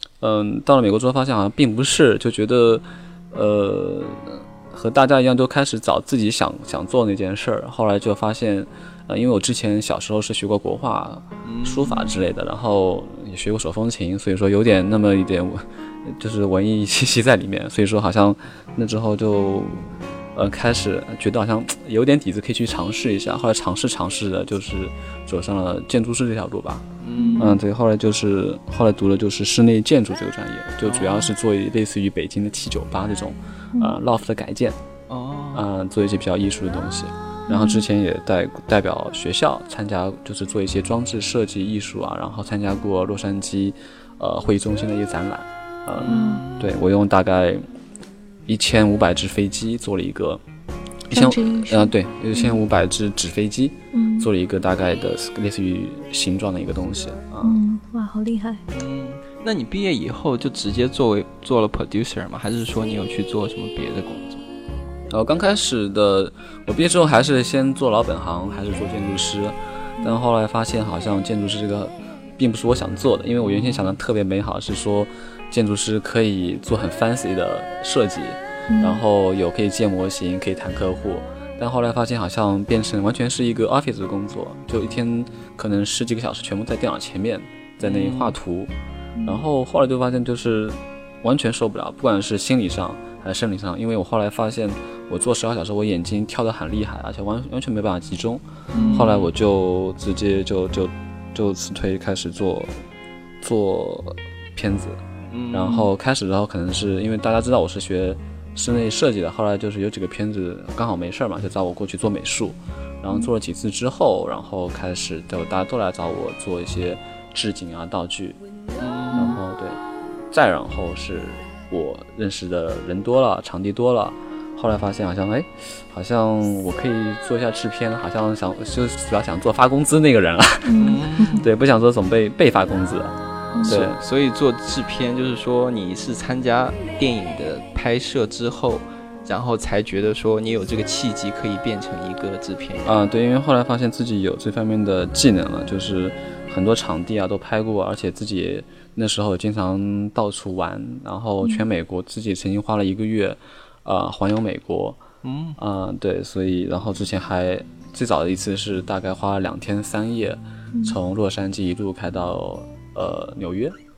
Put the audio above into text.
嗯，到了美国之后发现好像并不是，就觉得。呃，和大家一样，都开始找自己想想做那件事儿。后来就发现，呃，因为我之前小时候是学过国画、书法之类的，然后也学过手风琴，所以说有点那么一点，就是文艺气息在里面。所以说好像那之后就。呃，开始觉得好像有点底子，可以去尝试一下。后来尝试尝试的，就是走上了建筑师这条路吧。嗯嗯，对。后来就是后来读的就是室内建筑这个专业，就主要是做类似于北京的七九八这种，呃，loft 的改建。哦。嗯，做一些比较艺术的东西。然后之前也代代表学校参加，就是做一些装置设计艺术啊，然后参加过洛杉矶，呃，会议中心的一个展览。嗯，对我用大概一千五百只飞机做了一个，一千嗯对，一千五百只纸飞机，嗯，做了一个大概的类似于形状的一个东西。嗯，哇，好厉害。嗯，那你毕业以后就直接作为做了 producer 吗？还是说你有去做什么别的工作？然后刚开始的，我毕业之后还是先做老本行，还是做建筑师，但后来发现好像建筑师这个，并不是我想做的，因为我原先想的特别美好，是说建筑师可以做很 fancy 的设计，然后有可以建模型，可以谈客户，但后来发现好像变成完全是一个 office 的工作，就一天可能十几个小时全部在电脑前面，在那里画图，然后后来就发现就是完全受不了，不管是心理上还是生理上，因为我后来发现。我做十二小时，我眼睛跳得很厉害，而且完完全没办法集中。后来我就直接就就就辞退，开始做做片子。然后开始的时候，可能是因为大家知道我是学室内设计的，后来就是有几个片子刚好没事儿嘛，就找我过去做美术。然后做了几次之后，然后开始就大家都来找我做一些置景啊、道具。然后对，再然后是我认识的人多了，场地多了。后来发现好像哎，好像我可以做一下制片，好像想就主要想做发工资那个人了，对，不想做总被被发工资，对，所以做制片就是说你是参加电影的拍摄之后，然后才觉得说你有这个契机可以变成一个制片啊，对，因为后来发现自己有这方面的技能了，就是很多场地啊都拍过，而且自己那时候经常到处玩，然后全美国自己曾经花了一个月。啊，环游美国，嗯，啊，对，所以，然后之前还最早的一次是大概花了两天三夜，从洛杉矶一路开到呃纽约。